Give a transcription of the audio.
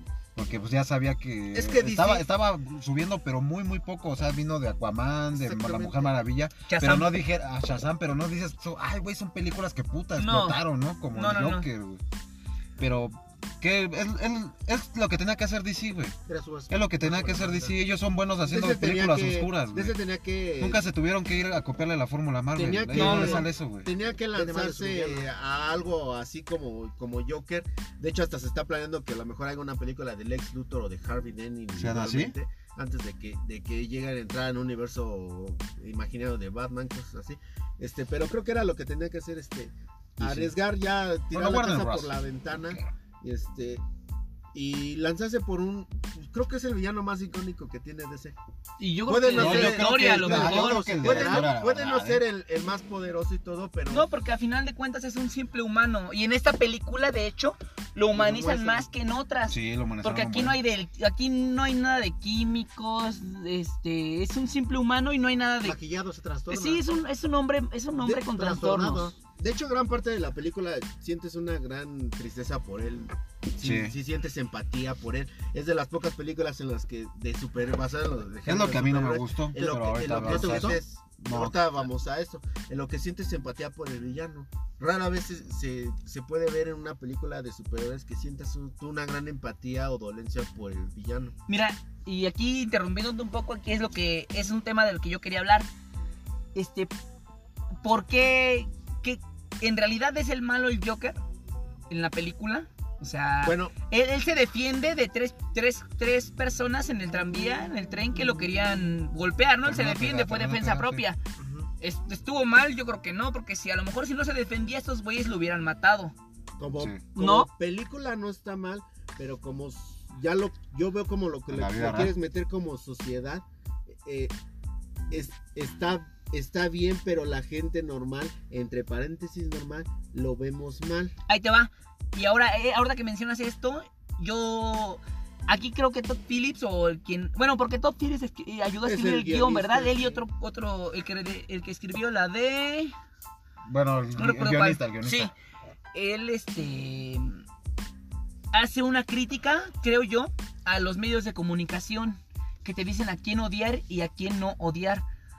Porque pues ya sabía que, Es que DC estaba, estaba subiendo, pero muy, muy poco. O sea, vino de Aquaman, de La Exactamente. Mujer Maravilla. Pero Shazam. no dije a Shazam, pero no dices, so- ay, güey, son películas que puta No. explotaron, ¿no? Como No, no, no. Joker, güey. Pero que es, es- es lo que tenía que hacer DC, güey. Era su Es lo que tenía que hacer DC. Ellos son buenos haciendo Entonces tenía películas que- oscuras, güey. entonces tenía que Nunca se tuvieron que ir a copiarle la fórmula a Marvel. Tenía A que- ellos no les no, sale eso, güey. Tenía que Además de su lanzarse villano. a algo así como, como Joker. De hecho, hasta se está planeando que a lo mejor haga una película de Lex Luthor o de Harvey Dent ¿Sean así? individualmente, antes de que, de que lleguen a entrar en un universo imaginario de Batman, cosas así. Este, pero creo que era lo que tenía que hacer, este, arriesgar ya, tirar la Warner casa Bros. por la ventana, este, y lanzarse por un, pues, creo que es el villano más icónico que tiene DC. Y yo creo Puede que no no, ser- de yo creo Gloria, que- a lo no, yo mejor. creo que de Puede, verdad, no, la puede no verdad, ser el, el más poderoso y todo, pero No, porque a final de cuentas es un simple humano. Y en esta película, de hecho, lo humanizan muestran. más que en otras. Sí, lo manejaron Porque aquí muy no hay bien. del, aquí no hay nada de químicos, este, es un simple humano y no hay nada de. Maquillado se trastorna. Sí, es un, es un hombre, es un hombre De- con trastornado. trastornos. De hecho, gran parte de la película sientes una gran tristeza por él. Sí. Sí. sí sientes empatía por él. Es de las pocas películas en las que de super basadas en los de Es género lo de que a mí no me superhéroes, gustó. En lo Pero que, en ahorita lo que hablamos de eso. sientes- No. ahorita vamos a eso. En lo que sientes empatía por el villano. Rara vez se, se- se puede ver en una película de superhéroes que sientas un- tú una gran empatía o dolencia por el villano. Mira, y aquí interrumpiéndote un poco, aquí es lo que es un tema del que yo quería hablar. Este, ¿por qué que en realidad es el malo el Joker en la película? O sea, Bueno, Él, él se defiende de tres, tres, tres personas en el tranvía, en el tren que lo querían golpear, ¿no? Él se Terminó defiende, pegado, fue terminó defensa pegado, propia. Ujú. Es- Estuvo mal, yo creo que no, porque si a lo mejor si no se defendía, estos güeyes lo hubieran matado. como, Sí. como ¿No? película no está mal, pero como s- ya lo yo veo como lo que En le- la vida lo real. quieres meter como sociedad eh, es- está está bien, pero la gente normal, entre paréntesis normal, lo vemos mal. Ahí te va. Y ahora, eh, ahora que mencionas esto, yo. Aquí creo que Todd Phillips o el quien. Bueno, porque Todd Phillips es- eh, ayudó a Es escribir el el, guión, guionista, ¿verdad? Él y sí. otro. otro el, que, el que escribió la de. Bueno, el, No el recuerdo guionista, el cuál. guionista. Sí. Él, este. Hace una crítica, creo yo, a los medios de comunicación que te dicen a quién odiar y a quién no odiar.